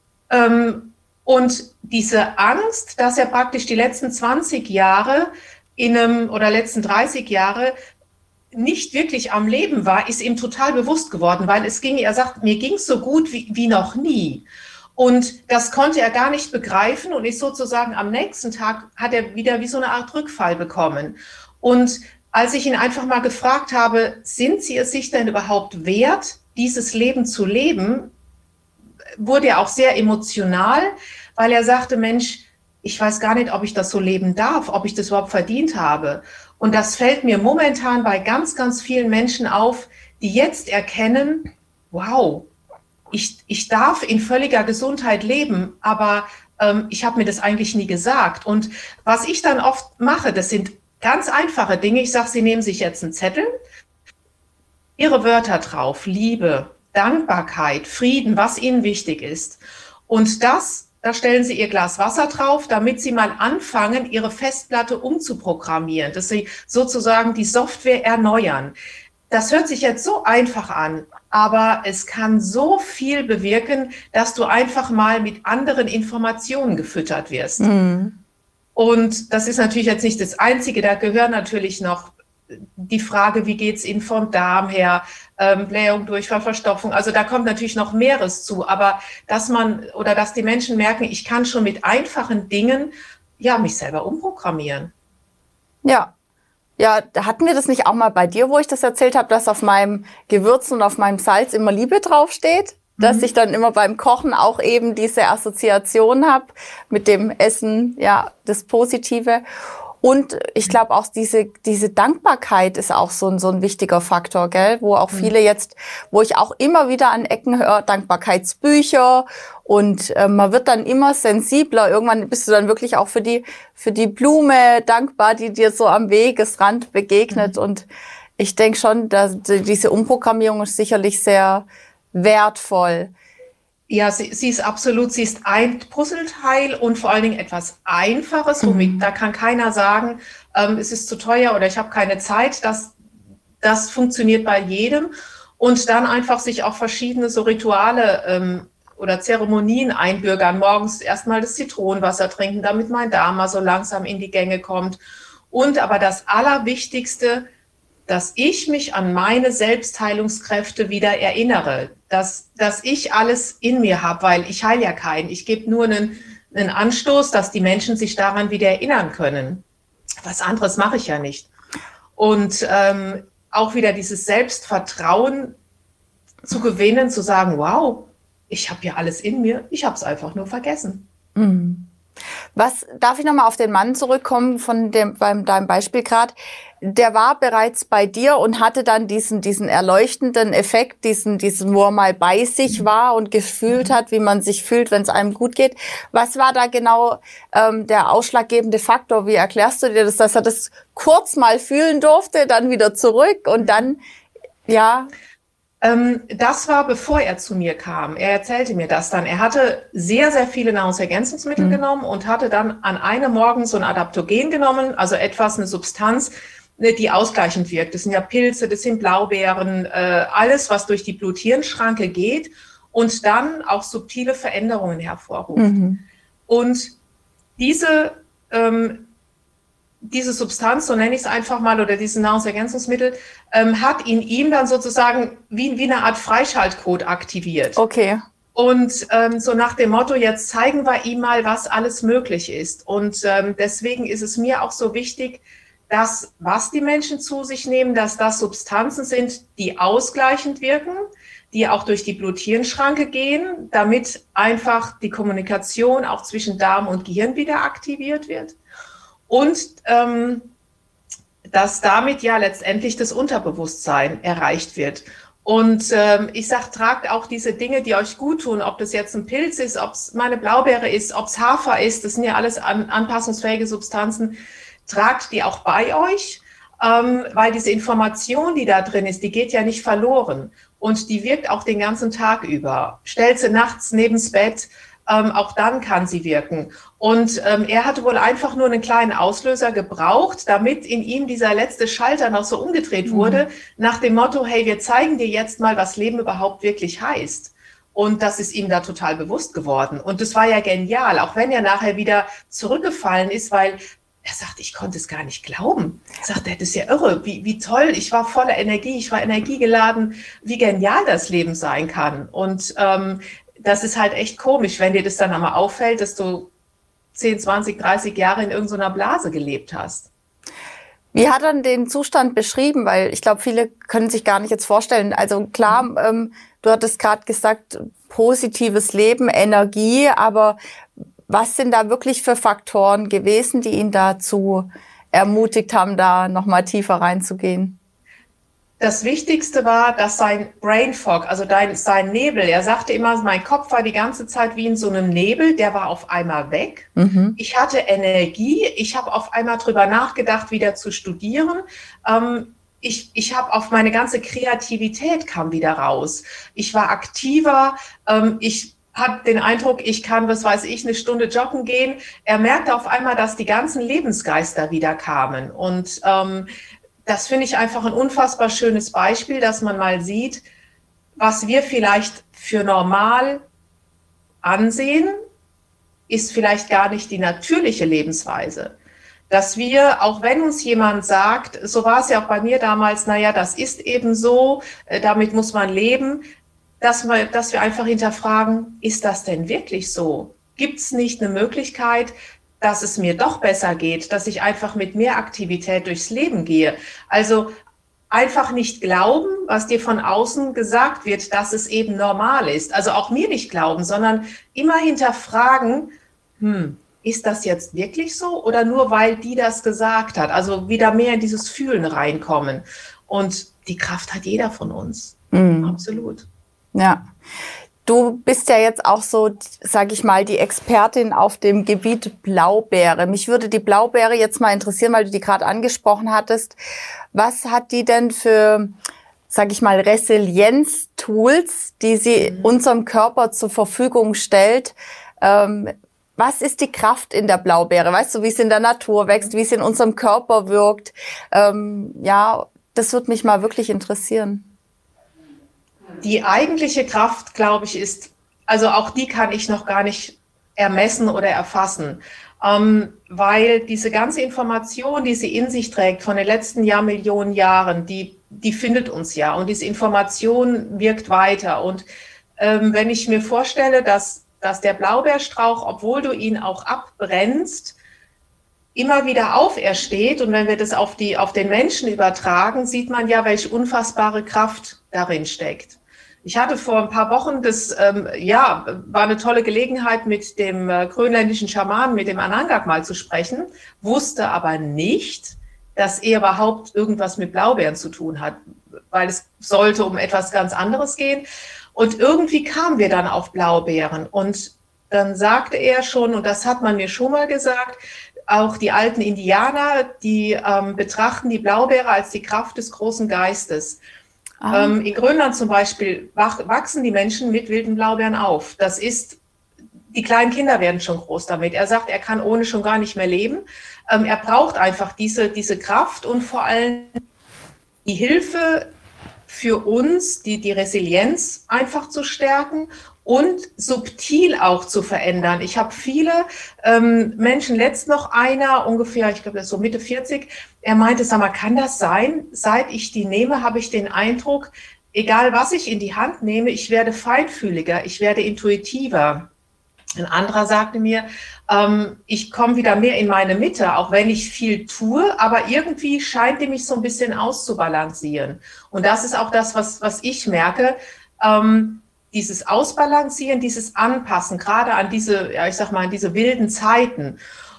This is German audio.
Ähm, und diese Angst, dass er praktisch die letzten 20 Jahre in einem oder letzten 30 Jahre nicht wirklich am Leben war, ist ihm total bewusst geworden, weil es ging, er sagt, mir ging es so gut wie, wie noch nie. Und das konnte er gar nicht begreifen und ist sozusagen am nächsten Tag hat er wieder wie so eine Art Rückfall bekommen. Und als ich ihn einfach mal gefragt habe, sind Sie es sich denn überhaupt wert, dieses Leben zu leben, wurde er auch sehr emotional, weil er sagte, Mensch, ich weiß gar nicht, ob ich das so leben darf, ob ich das überhaupt verdient habe. Und das fällt mir momentan bei ganz, ganz vielen Menschen auf, die jetzt erkennen, wow, ich, ich darf in völliger Gesundheit leben, aber ähm, ich habe mir das eigentlich nie gesagt. Und was ich dann oft mache, das sind ganz einfache Dinge. Ich sage, Sie nehmen sich jetzt einen Zettel, Ihre Wörter drauf, Liebe, Dankbarkeit, Frieden, was Ihnen wichtig ist. Und das da stellen Sie Ihr Glas Wasser drauf, damit Sie mal anfangen, Ihre Festplatte umzuprogrammieren, dass Sie sozusagen die Software erneuern. Das hört sich jetzt so einfach an, aber es kann so viel bewirken, dass du einfach mal mit anderen Informationen gefüttert wirst. Mhm. Und das ist natürlich jetzt nicht das Einzige, da gehören natürlich noch die Frage, wie geht es Ihnen vom Darm her, ähm, Blähung, Durchfall, Verstopfung. Also da kommt natürlich noch mehres zu. Aber dass man oder dass die Menschen merken, ich kann schon mit einfachen Dingen ja mich selber umprogrammieren. Ja. Ja, hatten wir das nicht auch mal bei dir, wo ich das erzählt habe, dass auf meinem Gewürz und auf meinem Salz immer Liebe draufsteht? Dass mhm. ich dann immer beim Kochen auch eben diese Assoziation habe mit dem Essen, ja, das Positive. Und ich glaube auch diese, diese Dankbarkeit ist auch so ein, so ein wichtiger Faktor, gell? Wo auch mhm. viele jetzt, wo ich auch immer wieder an Ecken höre, Dankbarkeitsbücher und äh, man wird dann immer sensibler. Irgendwann bist du dann wirklich auch für die, für die Blume dankbar, die dir so am Wegesrand begegnet. Mhm. Und ich denke schon, dass diese Umprogrammierung ist sicherlich sehr wertvoll. Ja, sie, sie, ist absolut, sie ist ein Puzzleteil und vor allen Dingen etwas Einfaches, womit mhm. da kann keiner sagen, ähm, es ist zu teuer oder ich habe keine Zeit. Das, das funktioniert bei jedem. Und dann einfach sich auch verschiedene so Rituale ähm, oder Zeremonien einbürgern. Morgens erstmal das Zitronenwasser trinken, damit mein Darm mal so langsam in die Gänge kommt. Und aber das Allerwichtigste, dass ich mich an meine Selbstheilungskräfte wieder erinnere, dass, dass ich alles in mir habe, weil ich heile ja keinen. Ich gebe nur einen, einen Anstoß, dass die Menschen sich daran wieder erinnern können. Was anderes mache ich ja nicht. Und ähm, auch wieder dieses Selbstvertrauen zu gewinnen, zu sagen, wow, ich habe ja alles in mir, ich habe es einfach nur vergessen. Mhm. Was darf ich nochmal auf den Mann zurückkommen von dem beim deinem Beispiel gerade? Der war bereits bei dir und hatte dann diesen diesen erleuchtenden Effekt, diesen diesen, wo er mal bei sich mhm. war und gefühlt hat, wie man sich fühlt, wenn es einem gut geht. Was war da genau ähm, der ausschlaggebende Faktor? Wie erklärst du dir das, dass er das kurz mal fühlen durfte, dann wieder zurück und dann ja? Ähm, das war bevor er zu mir kam. Er erzählte mir das dann. Er hatte sehr, sehr viele Nahrungsergänzungsmittel mhm. genommen und hatte dann an einem Morgen so ein Adaptogen genommen, also etwas, eine Substanz, ne, die ausgleichend wirkt. Das sind ja Pilze, das sind Blaubeeren, äh, alles, was durch die Blut-Hirn-Schranke geht und dann auch subtile Veränderungen hervorruft. Mhm. Und diese ähm, diese Substanz, so nenne ich es einfach mal, oder dieses Nahrungsergänzungsmittel, ähm, hat in ihm dann sozusagen wie, wie eine Art Freischaltcode aktiviert. Okay. Und ähm, so nach dem Motto, jetzt zeigen wir ihm mal, was alles möglich ist. Und ähm, deswegen ist es mir auch so wichtig, dass was die Menschen zu sich nehmen, dass das Substanzen sind, die ausgleichend wirken, die auch durch die Blut-Hirn-Schranke gehen, damit einfach die Kommunikation auch zwischen Darm und Gehirn wieder aktiviert wird und ähm, dass damit ja letztendlich das Unterbewusstsein erreicht wird. Und ähm, ich sage, tragt auch diese Dinge, die euch gut tun, ob das jetzt ein Pilz ist, ob es meine Blaubeere ist, ob es Hafer ist, das sind ja alles an, anpassungsfähige Substanzen, tragt die auch bei euch, ähm, weil diese Information, die da drin ist, die geht ja nicht verloren und die wirkt auch den ganzen Tag über. Stellt sie nachts neben's Bett, ähm, auch dann kann sie wirken. Und ähm, er hatte wohl einfach nur einen kleinen Auslöser gebraucht, damit in ihm dieser letzte Schalter noch so umgedreht mhm. wurde, nach dem Motto, hey, wir zeigen dir jetzt mal, was Leben überhaupt wirklich heißt. Und das ist ihm da total bewusst geworden. Und das war ja genial, auch wenn er nachher wieder zurückgefallen ist, weil er sagt, ich konnte es gar nicht glauben. Er sagt, das ist ja irre, wie, wie toll, ich war voller Energie, ich war energiegeladen, wie genial das Leben sein kann. Und ähm, das ist halt echt komisch, wenn dir das dann einmal auffällt, dass du 10, 20, 30 Jahre in irgendeiner Blase gelebt hast. Wie hat er den Zustand beschrieben? Weil ich glaube, viele können sich gar nicht jetzt vorstellen. Also klar, ähm, du hattest gerade gesagt, positives Leben, Energie, aber was sind da wirklich für Faktoren gewesen, die ihn dazu ermutigt haben, da nochmal tiefer reinzugehen? Das Wichtigste war, dass sein Brain Fog, also dein, sein Nebel, er sagte immer, mein Kopf war die ganze Zeit wie in so einem Nebel, der war auf einmal weg. Mhm. Ich hatte Energie, ich habe auf einmal drüber nachgedacht, wieder zu studieren. Ähm, ich, ich habe auf meine ganze Kreativität kam wieder raus. Ich war aktiver, ähm, ich hat den Eindruck, ich kann, was weiß ich, eine Stunde joggen gehen. Er merkte auf einmal, dass die ganzen Lebensgeister wieder kamen. Und ähm, das finde ich einfach ein unfassbar schönes Beispiel, dass man mal sieht, was wir vielleicht für normal ansehen, ist vielleicht gar nicht die natürliche Lebensweise. Dass wir, auch wenn uns jemand sagt, so war es ja auch bei mir damals, naja, das ist eben so, äh, damit muss man leben, dass wir, dass wir einfach hinterfragen, ist das denn wirklich so? Gibt es nicht eine Möglichkeit, dass es mir doch besser geht, dass ich einfach mit mehr Aktivität durchs Leben gehe. Also einfach nicht glauben, was dir von außen gesagt wird, dass es eben normal ist. Also auch mir nicht glauben, sondern immer hinterfragen, hm, ist das jetzt wirklich so oder nur weil die das gesagt hat? Also wieder mehr in dieses Fühlen reinkommen. Und die Kraft hat jeder von uns. Mhm. Absolut. Ja. Du bist ja jetzt auch so, sag ich mal, die Expertin auf dem Gebiet Blaubeere. Mich würde die Blaubeere jetzt mal interessieren, weil du die gerade angesprochen hattest. Was hat die denn für, sag ich mal, Resilienz-Tools, die sie mhm. unserem Körper zur Verfügung stellt? Ähm, was ist die Kraft in der Blaubeere? Weißt du, wie es in der Natur wächst, wie es in unserem Körper wirkt? Ähm, ja, das würde mich mal wirklich interessieren die eigentliche Kraft, glaube ich, ist, also auch die kann ich noch gar nicht ermessen oder erfassen, ähm, weil diese ganze Information, die sie in sich trägt von den letzten Jahrmillionen Jahren, die, die findet uns ja und diese Information wirkt weiter. Und ähm, wenn ich mir vorstelle, dass, dass der Blaubeerstrauch, obwohl du ihn auch abbrennst, immer wieder aufersteht und wenn wir das auf, die, auf den Menschen übertragen, sieht man ja, welche unfassbare Kraft darin steckt. Ich hatte vor ein paar Wochen das, ähm, ja, war eine tolle Gelegenheit, mit dem äh, grönländischen Schamanen, mit dem Anangak mal zu sprechen, wusste aber nicht, dass er überhaupt irgendwas mit Blaubeeren zu tun hat, weil es sollte um etwas ganz anderes gehen. Und irgendwie kamen wir dann auf Blaubeeren. Und dann sagte er schon, und das hat man mir schon mal gesagt, auch die alten Indianer, die ähm, betrachten die Blaubeere als die Kraft des großen Geistes. Ah. Ähm, in Grönland zum Beispiel wachsen die Menschen mit wilden Blaubeeren auf. Das ist, die kleinen Kinder werden schon groß damit. Er sagt, er kann ohne schon gar nicht mehr leben. Ähm, er braucht einfach diese, diese Kraft und vor allem die Hilfe für uns, die, die Resilienz einfach zu stärken und subtil auch zu verändern. Ich habe viele ähm, Menschen, letzt noch einer, ungefähr, ich glaube, so Mitte 40, er meinte, sag mal, kann das sein? Seit ich die nehme, habe ich den Eindruck, egal was ich in die Hand nehme, ich werde feinfühliger, ich werde intuitiver. Ein anderer sagte mir, ähm, ich komme wieder mehr in meine Mitte, auch wenn ich viel tue, aber irgendwie scheint die mich so ein bisschen auszubalancieren. Und das ist auch das, was, was ich merke. Ähm, dieses Ausbalancieren, dieses Anpassen, gerade an diese, ja, ich sag mal, an diese wilden Zeiten.